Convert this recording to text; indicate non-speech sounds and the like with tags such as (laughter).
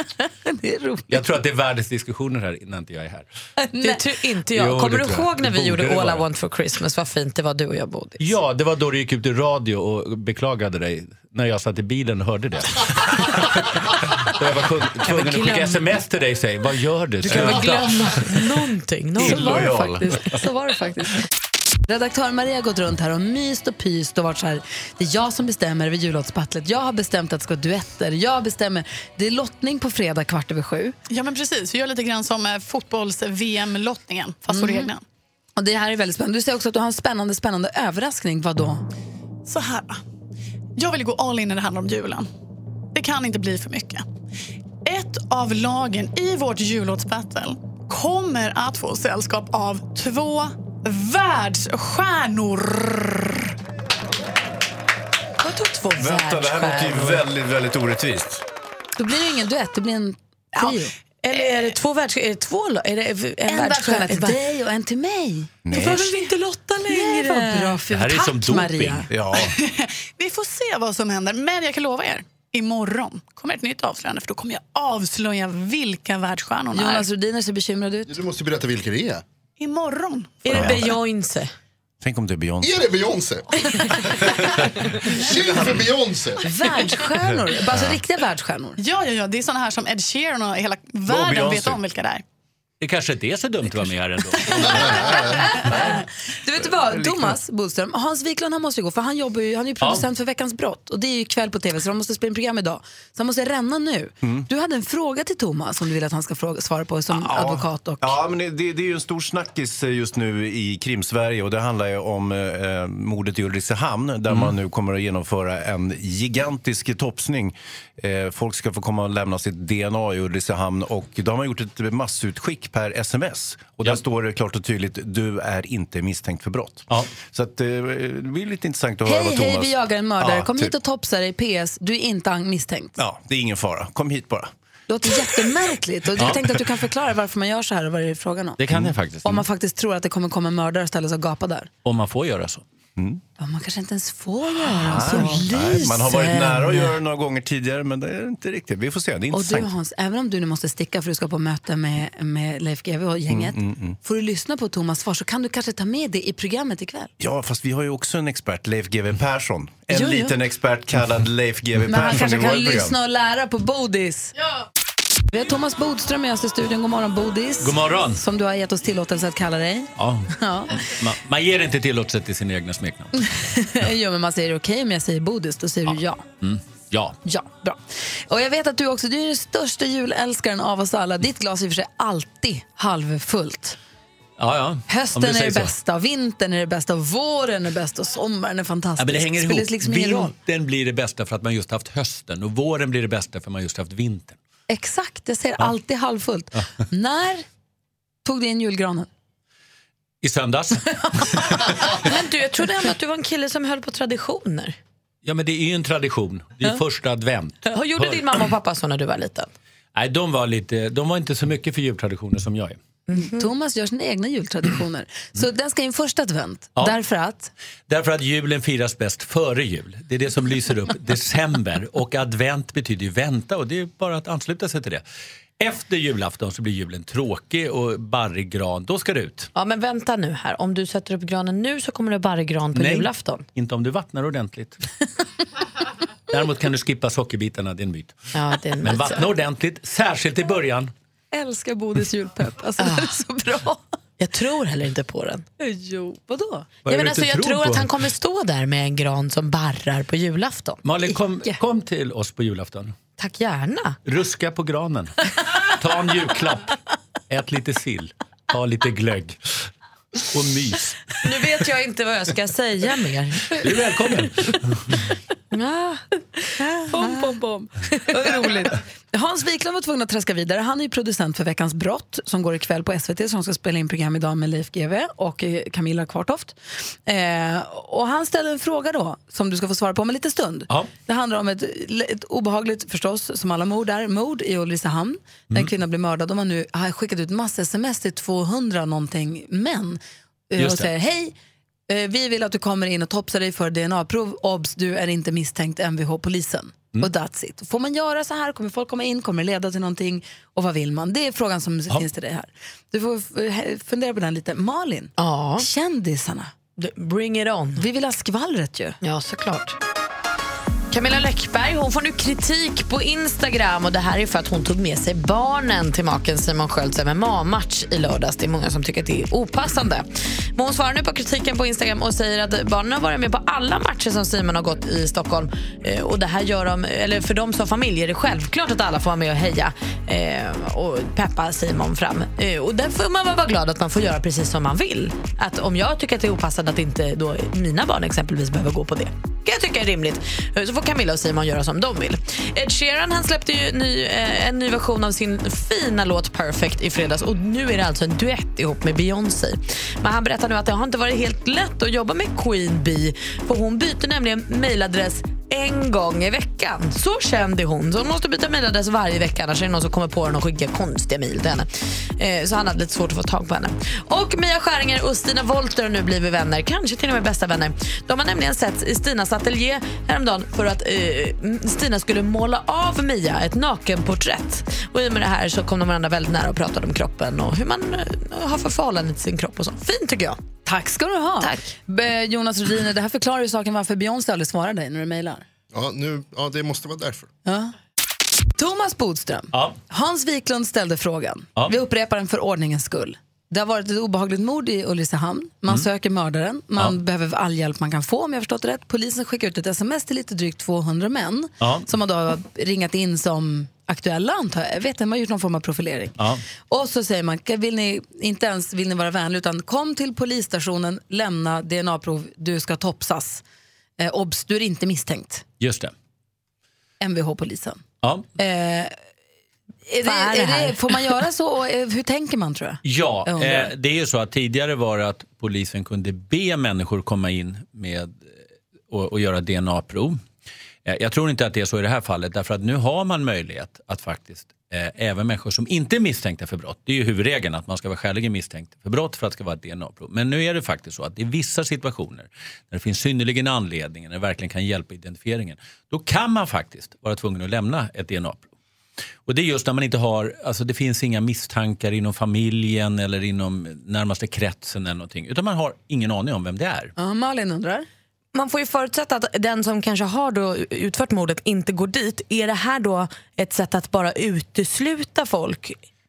det är roligt. Jag tror att det är världens diskussioner här innan inte jag är här. Det tror inte jag. Jo, det Kommer du tror jag. ihåg när Det vi borde gjorde det All I vara. want for Christmas? Vad fint det var du och jag, Bodil. Ja, det var då du gick ut i radio och beklagade dig när jag satt i bilen och hörde (laughs) det. Och jag var kung- tvungen att skicka glömma. sms till dig och säga, vad gör du? Du kan Sluta." väl glömma någonting. någonting. Så var det Illojal. faktiskt. (laughs) Så var det faktiskt. Redaktör Maria har gått runt här och myst och pyst och varit så här, det är jag som bestämmer över jullåtsbattlet. Jag har bestämt att det ska vara duetter. Jag bestämmer. Det är lottning på fredag kvart över sju. Ja, men precis. Vi gör lite grann som eh, fotbolls-VM-lottningen, fast på Mm. reglerna. Och det här är väldigt spännande. Du säger också att du har en spännande, spännande överraskning. Vad då? Så här. Jag vill gå all in när det handlar om julen. Det kan inte bli för mycket. Ett av lagen i vårt jullåtsbattle kommer att få sällskap av två världsstjärnor. Vadå två Vänta, det här låter ju väldigt, väldigt orättvist. Då blir det ingen duett, det blir en trio. Eller är det två världs... Är det två... lo- Är det en, En världsstjärna världsstjärna till dig och en till mig. Då behöver vi inte lotta längre. det var bra Det här är som doping. Ja. Vi får se vad som händer, men jag kan lova er. Imorgon kommer ett nytt avslöjande för då kommer jag avslöja vilka världsstjärnorna Jonas är. Rhodiner ser bekymrad ut. Du måste berätta vilka det är. Imorgon. Är det Beyoncé? Tänk om det är Beyoncé. Är det Beyoncé? Tjing för Beyoncé! (laughs) Världsstjärnor? Bara Alltså Ja. riktiga världsstjärnor? Ja, ja, ja, det är såna här som Ed Sheeran och hela världen Beyoncé. vet om vilka det är. Det kanske inte är så dumt att vara med här (laughs) ändå. Du vet vad, Thomas Bodström, Hans Wiklund han måste ju gå för han jobbar ju, han är ju producent för Veckans brott och det är ju kväll på TV så de måste spela in program idag. Så han måste ränna nu. Mm. Du hade en fråga till Thomas som du vill att han ska fråga, svara på som advokat och Ja, men det, det det är ju en stor snackis eh, just nu i Krimsverige och det handlar ju om eh, mordet i Ulricehamn där Mm. man nu kommer att genomföra en gigantisk topsning. Eh, folk ska få komma och lämna sitt DNA i Ulricehamn och då har man gjort ett massutskick per sms och där står det klart och tydligt du är inte misstänkt för brott. Så att, eh, det blir lite intressant att höra Hej, vad Thomas... hej, vi jagar en mördare. Ja, Kom typ. hit och topsa dig. PS, du är inte misstänkt. Ja, det är ingen fara. Kom hit bara. Det låter (laughs) jättemärkligt. Och Ja. jag tänkte att du kan förklara varför man gör så här och vad det är frågan om. Det kan jag faktiskt. Om man faktiskt tror att det kommer komma en mördare och ställa sig och gapa där. Om man får göra så. Ja, man kanske inte ens får göra så. Ah, Nej, man har varit Lysen. nära att göra det några gånger tidigare men det är inte riktigt. Vi får se, det är Och du intressant. Hans, även om du nu måste sticka för du ska på möte med, med Leif GW och gänget. Mm, mm, mm. Får du lyssna på Thomas svar så kan du kanske ta med det (laughs) i programmet ikväll. Ja, fast vi har ju också en expert, Leif GW Persson. En Jo, jo. liten expert kallad Leif GW Persson Men han kanske i vårt kan program. lyssna och lära på Bodis. Vi har Thomas Bodström med oss i studion. God morgon Bodis. God morgon. Som du har gett oss tillåtelse att kalla dig. Ja. Ja. Man, man ger inte tillåtelse till sina egna smeknamn. jo, men man säger okej om jag säger Bodis, då säger du ja. Mm. Ja. Ja, bra. Och jag vet att du också, du är den största julälskaren av oss alla. Ditt glas är i och för sig alltid halvfullt. Ja, ja. Om Hösten du är säger det så. bästa, vintern är det bästa, våren är det bästa och sommaren är Ja, fantastisk. men det hänger spelar ihop. liksom ingen roll. Vintern blir det bästa för att man just haft hösten och våren blir det bästa för att man just haft vintern. Exakt, jag säger alltid halvfullt. När tog du in julgranen? I söndags? Men du, jag trodde ändå att du var en kille som höll på traditioner. Ja, men det är ju en tradition. Det är Ja. första advent. Hur gjorde Hör- din mamma och pappa så när du var liten? Nej, de var, lite, de var inte så mycket för jultraditioner som jag är. Thomas gör sina egna jultraditioner. Så den ska in första advent. Ja. Därför att, Därför att julen firas bäst före jul. Det är det som lyser (laughs) upp december. Och advent betyder ju vänta och det är bara att ansluta sig till det. Efter julafton så blir julen tråkig och barrig gran, då ska det ut. Ja, men vänta nu här. Om du sätter upp granen nu så kommer det bara gran på Nej. julafton. Inte om du vattnar ordentligt. Däremot kan du skippa sockerbitarna, det är en myt. Ja, det är en Men myt. vattna ordentligt, särskilt i början. älskar Bodis julpepp. Alltså, den är så bra. Jag tror heller inte på den. Eh, Jo, vadå? Vad Ja, är men det alltså, du jag tror tror på? att han kommer stå där med en gran som barrar på julafton. Malin, kom, kom till oss på julafton. Tack gärna. Ruska på granen. Ta en julklapp. Ät lite sill. Ta lite glögg. Och mys. Nu vet jag inte vad jag ska säga mer. Du är välkommen. Bom, bom, bom. Vad roligt. Hans Wiklund var tvungen att träska vidare. Han är ju producent för Veckans brott som går ikväll på SVT som ska spela in program idag med Leif GW och eh, Camilla Kvartoft. Eh, och han ställer en fråga då som du ska få svara på om en liten stund. Ja. Det handlar om ett, ett obehagligt, förstås, som alla mord är, mord i Ulricehamn. Där en Mm. kvinna blir mördad. De har nu har skickat ut massa sms till 200 någonting män eh, Just och det. säger hej, Eh, Vi vill att du kommer in och topsar dig för DNA-prov. Obs, du är inte misstänkt MVH-polisen. Mm. Och that's it. Får man göra så här? Kommer folk komma in? Kommer det leda till någonting? Och vad vill man? Det är frågan som finns till dig här. Du får eh, he- fundera på den lite. Malin, kändisarna. Bring it on. Vi vill ha skvallret ju. Ja, såklart. Camilla Läckberg hon får nu kritik på Instagram och det här är för att hon tog med sig barnen till maken Simon Skölds MMA-match i lördags. Det är många som tycker att det är opassande. Men hon svarar nu på kritiken på Instagram och säger att barnen har varit med på alla matcher som Simon har gått i Stockholm Eh, och det här gör de, eller för dem som familj är det självklart att alla får vara med och heja eh, och peppa Simon fram. Eh, och där får man väl vara glad att man får göra precis som man vill. Att om jag tycker att det är opassande att inte då mina barn exempelvis behöver gå på det kan jag tycka är rimligt. Eh, Så får Camilla och Simon göra som de vill. Ed Sheeran han släppte ju ny, eh, en ny version av sin fina låt Perfect i fredags och nu är det alltså en duett ihop med Beyoncé. Men han berättar nu att det har inte varit helt lätt att jobba med Queen Bee för hon byter nämligen mejladress en gång i veckan. Så kände hon. Så hon måste byta mailadress varje vecka annars är det någon som kommer på den och skickar konstiga mejl till henne. Eh, så han hade lite svårt att få tag på henne. Och Mia Skäringer och Stina Wolter har nu blivit vänner. Kanske till och med bästa vänner. De har nämligen sett i Stinas ateljé häromdagen för att eh, Stina skulle måla av Mia ett nakenporträtt. Och i och med det här så kom de varandra väldigt nära och pratade om kroppen och hur man eh, har för förhållande till sin kropp och så. Fint tycker jag. Tack ska du ha. Tack. Jonas Rhodiner, det här förklarar ju saken varför Beyoncé aldrig svarar dig när du mejlar. Ja, nu, ja, det måste vara därför. Ja. Thomas Bodström, Ja. Hans Wiklund ställde frågan. Ja. Vi upprepar den för ordningens skull. Det har varit ett obehagligt mord i Ulricehamn. Man Mm. söker mördaren. Man behöver all hjälp man kan få om jag har förstått det rätt. Polisen skickar ut ett sms till lite drygt 200 män Ja. som man då har ringat in som aktuella antar jag. jag. vet inte, man har gjort någon form av profilering. Ja. Och så säger man, vill ni, inte ens vill ni vara vänlig utan kom till polisstationen, lämna DNA-prov, du ska topsas. Eh, obs, du är inte misstänkt. Just det. Mvh-polisen. Ja. Eh, är det, Vad är det är här? det, får man göra så? Och, eh, hur tänker man tror jag? Ja, Jag undrar. eh, det är ju så att tidigare var det att polisen kunde be människor komma in med, eh, och, och göra DNA-prov. Eh, jag tror inte att det är så i det här fallet därför att nu har man möjlighet att faktiskt eh, även människor som inte är misstänkta för brott, det är ju huvudregeln att man ska vara skäligen misstänkt för brott för att det ska vara ett DNA-prov. Men nu är det faktiskt så att i vissa situationer när det finns synnerligen anledning, när det verkligen kan hjälpa identifieringen, då kan man faktiskt vara tvungen att lämna ett DNA-prov. Och det är just när man inte har, alltså det finns inga misstankar inom familjen eller inom närmaste kretsen eller någonting. Utan man har ingen aning om vem det är. Ja, Malin undrar. Man får ju förutsätta att den som kanske har då utfört mordet inte går dit. Är det här då ett sätt att bara utesluta folk?